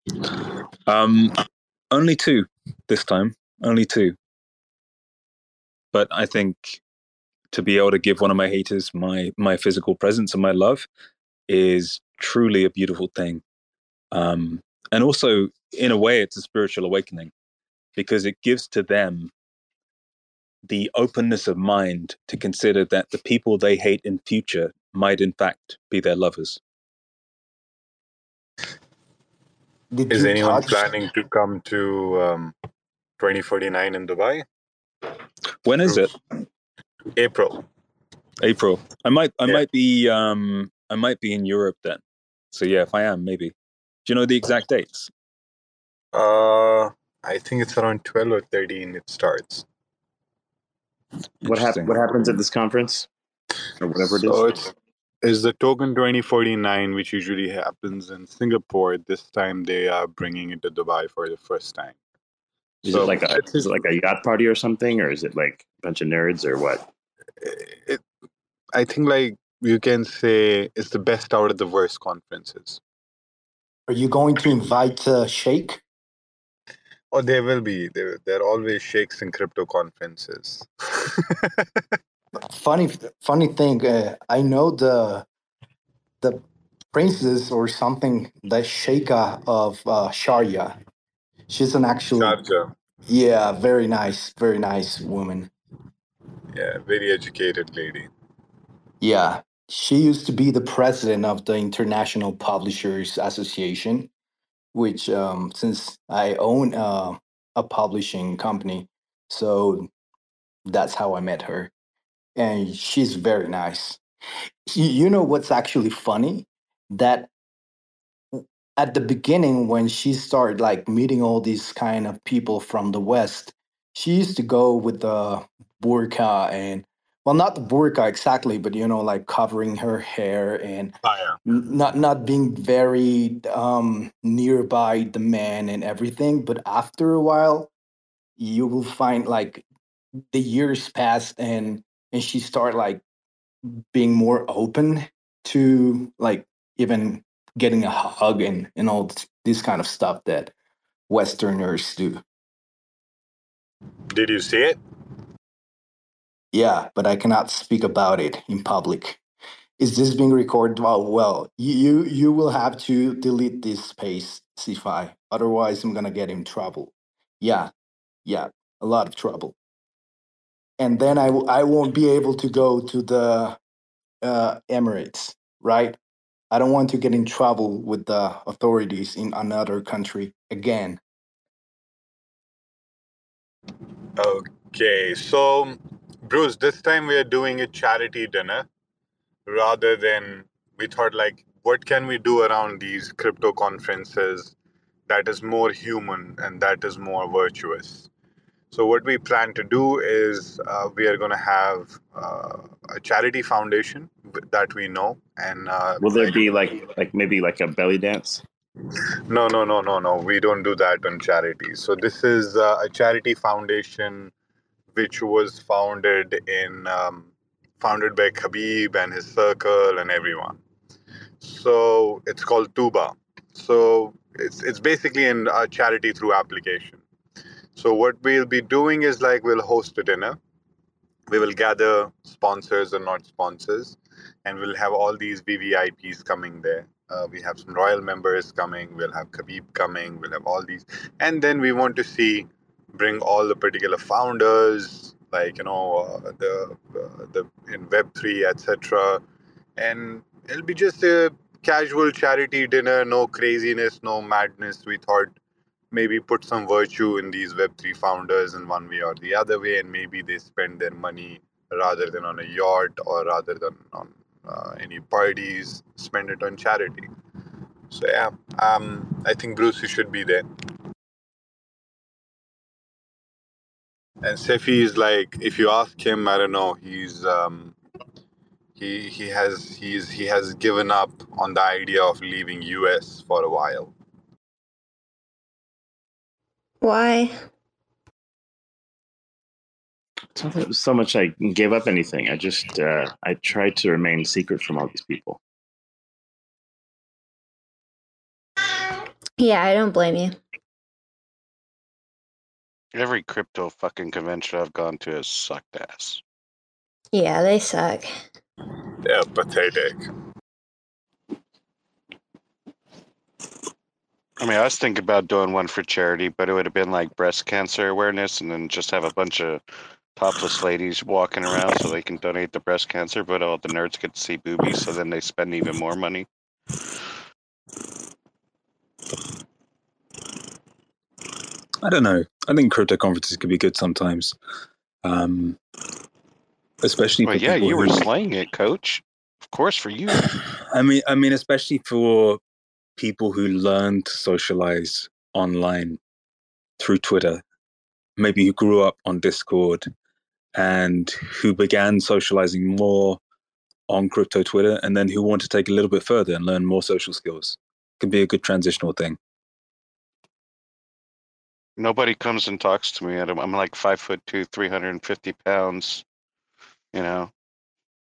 Um, only two this time. Only two. But I think to be able to give one of my haters my my physical presence and my love is truly a beautiful thing. Um, and also, in a way, it's a spiritual awakening because it gives to them the openness of mind to consider that the people they hate in future might in fact be their lovers. Did Is anyone touch- planning to come to um, 2049 in Dubai? When is it? April. April. I might I Yeah. might be um I might be in Europe then. So yeah, if I am, maybe. Do you know the exact dates? Uh, I think it's around 12 or 13 it starts. What hap- What happens at this conference, or whatever it is? So it's is the token 2049, which usually happens in Singapore. This time they are bringing it to Dubai for the first time. Is so it like a it's- is it like a yacht party or something, or is it like a bunch of nerds or what? It, I think like you can say it's the best out of the worst conferences. Are you going to invite uh, Sheikh? Oh, there will be. There, there are always shakes in crypto conferences. Funny, funny thing. Uh, I know the the princess or something, the Sheikha of uh, Sharia. She's an actual, Sharjah. yeah, very nice, very nice woman. Yeah, very educated lady. Yeah, she used to be the president of the International Publishers Association, which um, since I own uh, a publishing company, so that's how I met her, and she's very nice. You, know what's actually funny? That at the beginning, when she started like meeting all these kind of people from the West, she used to go with the burqa and well, not the burqa exactly, but you know, like covering her hair and Ah, yeah. not not being very um nearby the man and everything. But after a while, you will find like the years pass and and she start like being more open to like even getting a hug and and all this kind of stuff that Westerners do. Did you see it? Yeah, but I cannot speak about it in public. Is this being recorded? Well, well, you you will have to delete this space, C5. Otherwise, I'm gonna get in trouble. Yeah, yeah, a lot of trouble. And then I w- I won't be able to go to the uh, Emirates, right? I don't want to get in trouble with the authorities in another country again. Okay, so Bruce, this time we are doing a charity dinner rather than we thought like what can we do around these crypto conferences that is more human and that is more virtuous. So what we plan to do is uh, we are going to have uh, a charity foundation that we know and uh, Will there be like like maybe like a belly dance? No, no, no, no, no. We don't do that on charities. So this is uh, a charity foundation which was founded in um, founded by Khabib and his circle and everyone. So it's called Tuba. So it's it's basically in a charity through application. So what we'll be doing is like we'll host a dinner. We will gather sponsors and not sponsors, and we'll have all these VVIPs coming there. Uh, we have some royal members coming. We'll have Khabib coming. We'll have all these, and then we want to see bring all the particular founders, like you know uh, the uh, the in Web three, etc. And it'll be just a casual charity dinner, no craziness, no madness. We thought maybe put some virtue in these Web3 founders in one way or the other way, and maybe they spend their money rather than on a yacht or rather than on uh, any parties, spend it on charity. So yeah, um, I think Bruce, you should be there. And Cephii is like, if you ask him, I don't know, he's um, he he has he's he has given up on the idea of leaving US for a while. Why? It's not that it was so much I gave up anything. I just uh, I tried to remain secret from all these people. Yeah, I don't blame you. Every crypto fucking convention I've gone to has sucked ass. Yeah, they suck. They're pathetic. I mean, I was thinking about doing one for charity, but it would have been like breast cancer awareness and then just have a bunch of topless ladies walking around so they can donate the breast cancer, but all the nerds get to see boobies, so then they spend even more money. I don't know. I think crypto conferences can be good sometimes, um, especially. Well, yeah, you were who- slaying it, coach. Of course, for you. I mean, I mean, especially for people who learn to socialize online through Twitter, maybe who grew up on Discord and who began socializing more on crypto Twitter, and then who want to take a little bit further and learn more social skills. Could be a good transitional thing. Nobody comes and talks to me. I'm, I'm like five foot two, 350 pounds. You know,